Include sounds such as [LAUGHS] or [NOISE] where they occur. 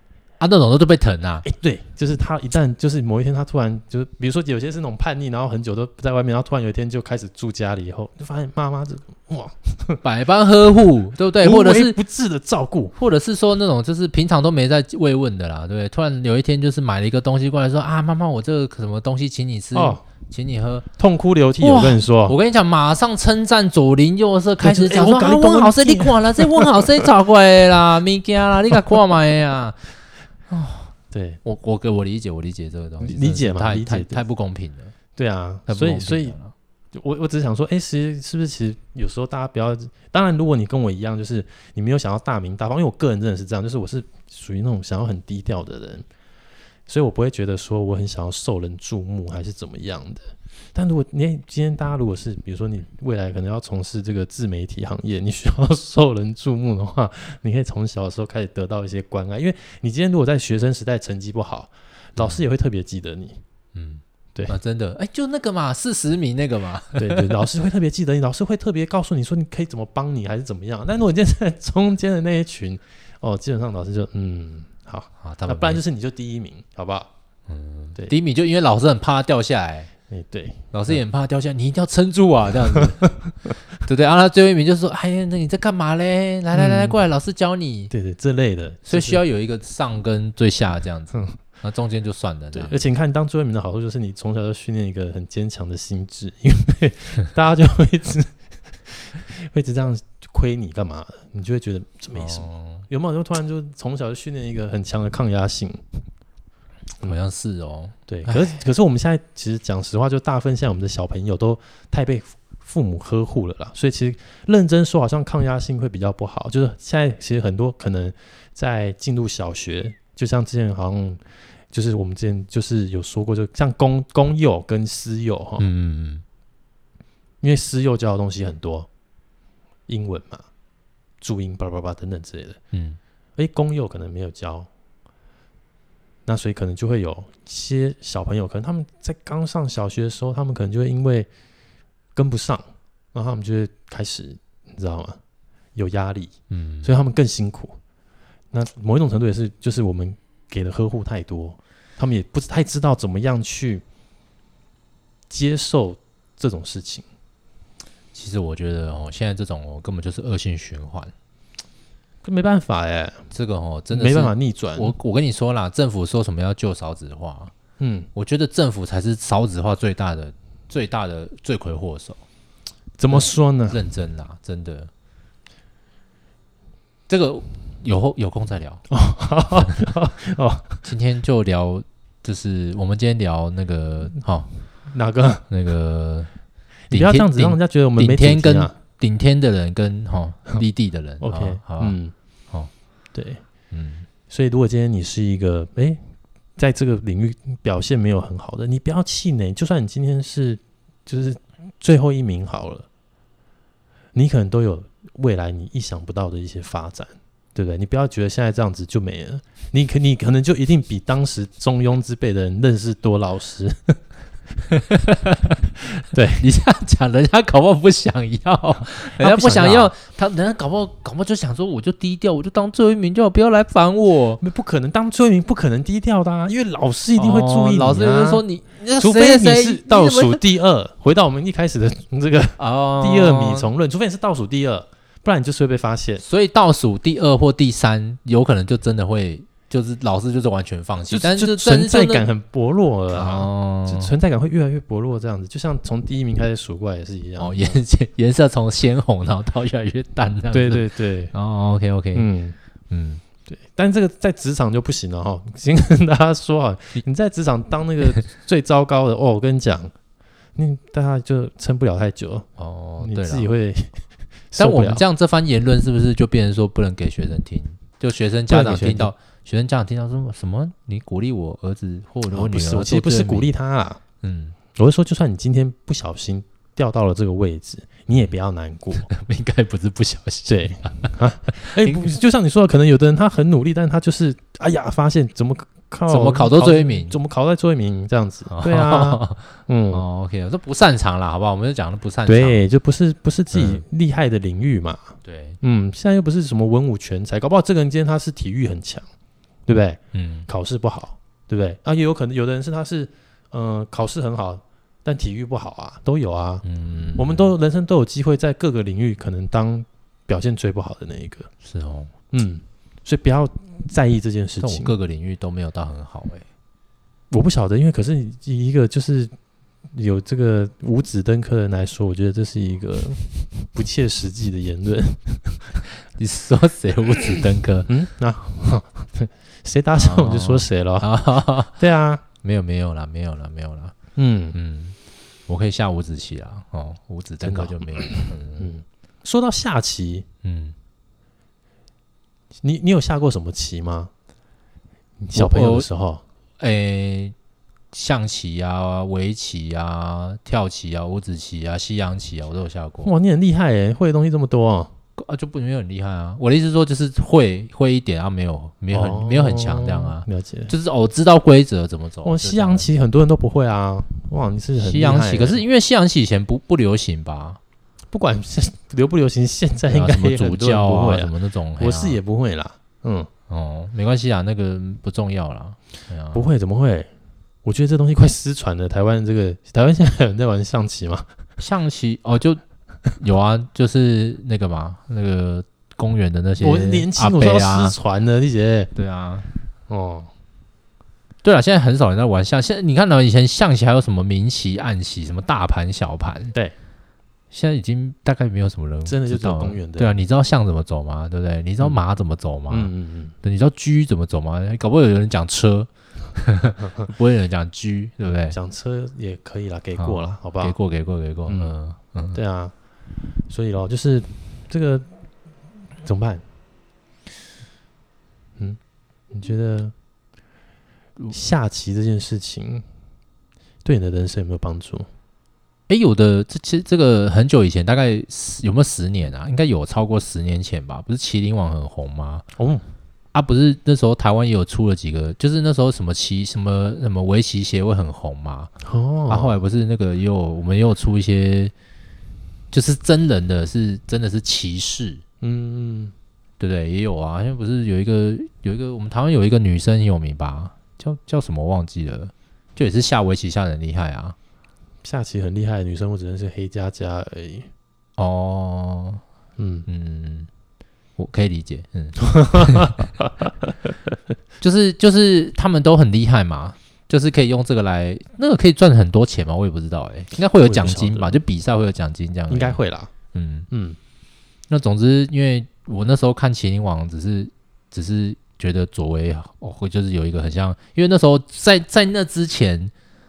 啊那种都是被疼 [LAUGHS] 啊，哎、对，就是他一旦就是某一天他突然就是，比如说有些是那种叛逆，然后很久都不在外面，然后突然有一天就开始住家里以后，就发现妈妈这哇，百般呵护，对不对？无或者微是不至的照顾，或者是说那种就是平常都没在慰问的啦，对不对？突然有一天就是买了一个东西过来说啊，妈妈，我这个什么东西请你吃，哦，请你喝，痛哭流涕。我哇哦跟你说，我跟你讲，马上称赞左邻右舍，开始讲对说、就是哎啊，我跟你问好谁讲你看 [LAUGHS] 了，这问好谁找过来啦，物件啦，你给看啊买呀。对我我给我理解，我理解这个东西，理解嘛真的是理解太太对太不公平了，对啊太，不所以公平了所以我我只是想说，哎、其实是不是其实有时候大家不要，当然如果你跟我一样，就是你没有想要大名大放，因为我个人真的是这样，就是我是属于那种想要很低调的人，所以我不会觉得说我很想要受人注目还是怎么样的。但如果你今天大家如果是比如说你未来可能要从事这个自媒体行业，你需要 [LAUGHS] 受人注目的话，你可以从小的时候开始得到一些关爱，因为你今天如果在学生时代成绩不好，老师也会特别记得你。嗯，对啊，真的，哎，就那个嘛，四十米那个嘛， [LAUGHS] 对对，老师会特别记得你，老师会特别告诉你说你可以怎么帮你，还是怎么样。但如果你现在在中间的那一群，哦，基本上老师就嗯好，啊，他那们不然就是你就第一名，好不好？对第一米，就因为老师很怕他掉下来，哎、对，老师也很怕他掉下来，你一定要撑住啊，这 [LAUGHS] 样子，对不对？啊，他最后一名就说，哎呀，那你在干嘛嘞？来来来来，嗯过来，老师教你。对对这类的，所就以是需要有一个上跟最下这样子嗯，那中间就算了。对这样。，而且你看，当最后一名的好处就是你从小就训练一个很坚强的心智，因为 [LAUGHS] 大家就会一直会一直这样亏你干嘛的，你就会觉得这没什么。么，有没有就突然就从小就训练一个很强的抗压性？好像是哦。对， [LAUGHS] 唉可是可是我们现在其实讲实话，就大部分现在我们的小朋友都太被父母呵护了啦，所以其实认真说，好像抗压性会比较不好。就是现在其实很多可能在进入小学，就像之前好像就是我们之前就是有说过，就像公公幼跟私幼哈，嗯嗯因为私幼教的东西很多，英文嘛、注音叭叭叭等等之类的，嗯诶，公幼可能没有教，那所以可能就会有些小朋友，可能他们在刚上小学的时候，他们可能就会因为跟不上，然后他们就会开始，你知道吗？有压力，嗯所以他们更辛苦。那某一种程度也是，就是我们给的呵护太多，他们也不太知道怎么样去接受这种事情。嗯，其实我觉得哦，现在这种哦根本就是恶性循环，可没办法哎、这个哦真的没办是法逆转。我我跟你说啦，政府说什么要救少子化，嗯，我觉得政府才是少子化最大的、最大的罪魁祸首。怎么说呢？认真啦，真的，这个有后有空再聊。 [LAUGHS] 哦， [LAUGHS] 今天就聊，就是我们今天聊那个，好、哪个？那个你顶天不要这样子，让人家觉得我们没顶天主题啊跟顶天的人跟哈立地的人 OK，、啊好啊嗯，好，对， [LAUGHS] 嗯所以如果今天你是一个诶，在这个领域表现没有很好的，你不要气馁，就算你今天是就是最后一名好了，你可能都有未来你意想不到的一些发展，对不对？你不要觉得现在这样子就没了，你可你可能就一定比当时中庸之辈的人认识多老师， [LAUGHS] 你这样讲，人家搞不好不想要，人家不想要，他人家搞不好搞不好就想说，我就低调，我就当最后一名就好，不要来烦我。不可能当最后一名不可能低调的、啊，因为老师一定会注意、啊哦老师也会说，你，那除谁非你谁是怎么倒数第二， [LAUGHS] 回到我们一开始的这个哦，第二米虫论，除非你是倒数第二，不然你就是会被发现。所以倒数第二或第三，有可能就真的会，就是老师就是完全放弃，就但是就但存是在真的感很薄弱了啊、就哦存在感会越来越薄弱，这样子，就像从第一名开始数过来也是一样。哦，颜色颜色从鲜红然后到越来越淡这样子。对对对，哦，OK OK，嗯嗯，嗯，但这个在职场就不行了哈。先跟大家说啊，你在职场当那个最糟糕的哦，我跟你讲，你大家就撑不了太久，哦你对自己了，会 [LAUGHS] 但受不我了们。这样这番言论是不是就变成说不能给学生听？就学生家不能长给学生听到，学生家长听到说什么？你鼓励我儿子或者我哦女不是，儿？我其实不是鼓，励他啊。嗯，我是说，就算你今天不小心掉到了这个位置，你也不要难 [LAUGHS] 过。 [LAUGHS] 应该不是不小心。对啊，哎、 [LAUGHS] 不就像你说的，可能有的人他很努力，但他就是哎呀，发现怎么考怎么考都最后一名怎么考在最后一名这样子。对啊，嗯， [LAUGHS] 哦，OK，这不擅长啦，好不好？我们就讲的不擅长。对，就不是不是自嗯己厉害的领域嘛。对，嗯，现在又不是什么文武全才，搞不好这个人今天他是体育很强，对不对？嗯，考试不好，对不对？啊，也有可能有的人是他是嗯、呃考试很好，但体育不好啊，都有啊。嗯我们都人生都有机会在各个领域可能当表现最不好的那一个，是哦，嗯，所以不要在意这件事但我情。各个领域都没有到很好哎、我不晓得，因为可是以一个就是有这个五子登科的人来说，我觉得这是一 [LAUGHS] 个不切实际的言论。你是说谁五子登科 [LAUGHS] 嗯，那、 [LAUGHS] 谁搭上我就说谁了。啊？对啊，没有没有啦，没有啦，没有啦。嗯嗯，我可以下五子棋啦。哦，五子登科真就没有了。嗯嗯。说到下棋，嗯，你你有下过什么棋吗？小朋友的时候，诶、哎象棋啊，围棋啊，跳棋啊，五子棋啊，西洋棋啊，我都有下过。哇，你很厉害诶，会的东西这么多、哦。啊，就不没有很厉害啊。我的意思是说，就是会会一点啊，没有没有很、没有很强这样啊哦。了解。就是哦，我知道规则怎么走。哦，就西这样洋棋很多人都不会啊。哇，你是很西厉害洋欸棋，可是因为西洋棋以前不不流行 [LAUGHS] 吧？不管是流不流行，现在对应啊该什么也很主多人教不会什么那种，我是嘿啊也不会啦。嗯，哦，没关系啊，那个不重要啦。哎呀不，会，怎么会？我觉得这东西快失传了。台湾这个，台湾现在还有人在玩象棋吗？象棋哦，就有啊，就是那个嘛，那个公园的那些我年轻阿，我都伯要啊失，传了，丽姐。对啊，哦，对啊，现在很少人在玩象，现在你看到以前象棋还有什么明棋、暗棋，什么大盘、小盘，对。现在已经大概没有什么人真的就知道走了公园的对啊，你知道象怎么走吗？对不对？你知道嗯马怎么走吗？嗯嗯嗯， [LAUGHS] 对，你知道车怎么走吗？搞不好有人讲车，不会有人讲 G，对不对？哦讲车也可以啦，给过啦，好不给好？过，给过，给过。嗯嗯嗯，对啊，所以咯，就是这个怎么办？嗯，你觉得下棋这件事情对你的人生有没有帮助？诶，有的，这其实这个很久以前，大概十有没有十年啊？应该有超过十年前吧？不是麒麟网很红吗？哦，啊，不是那时候台湾也有出了几个，就是那时候什么棋什么什么围棋协会很红嘛。哦，啊，后来不是那个也有我们也有出一些，就是真人的是真的是骑士，嗯，对不对？也有啊，因为不是有一个有一个我们台湾有一个女生很有名吧，叫叫什么忘记了，就也是下围棋下的很厉害啊。下棋很厉害的女生，我只认识黑佳佳而已。哦，嗯，嗯，我可以理解， [LAUGHS] 嗯，就是就是他们都很厉害嘛，就是可以用这个来，那个可以赚很多钱嘛，我也不知道哎、应该会有奖金吧，我也不晓就比赛会有奖金这样，应该，会啦。嗯，嗯，那总之因为我那时候看麒麟王只是只是觉得佐为哦，会就是有一个很像，因为那时候在在那之前。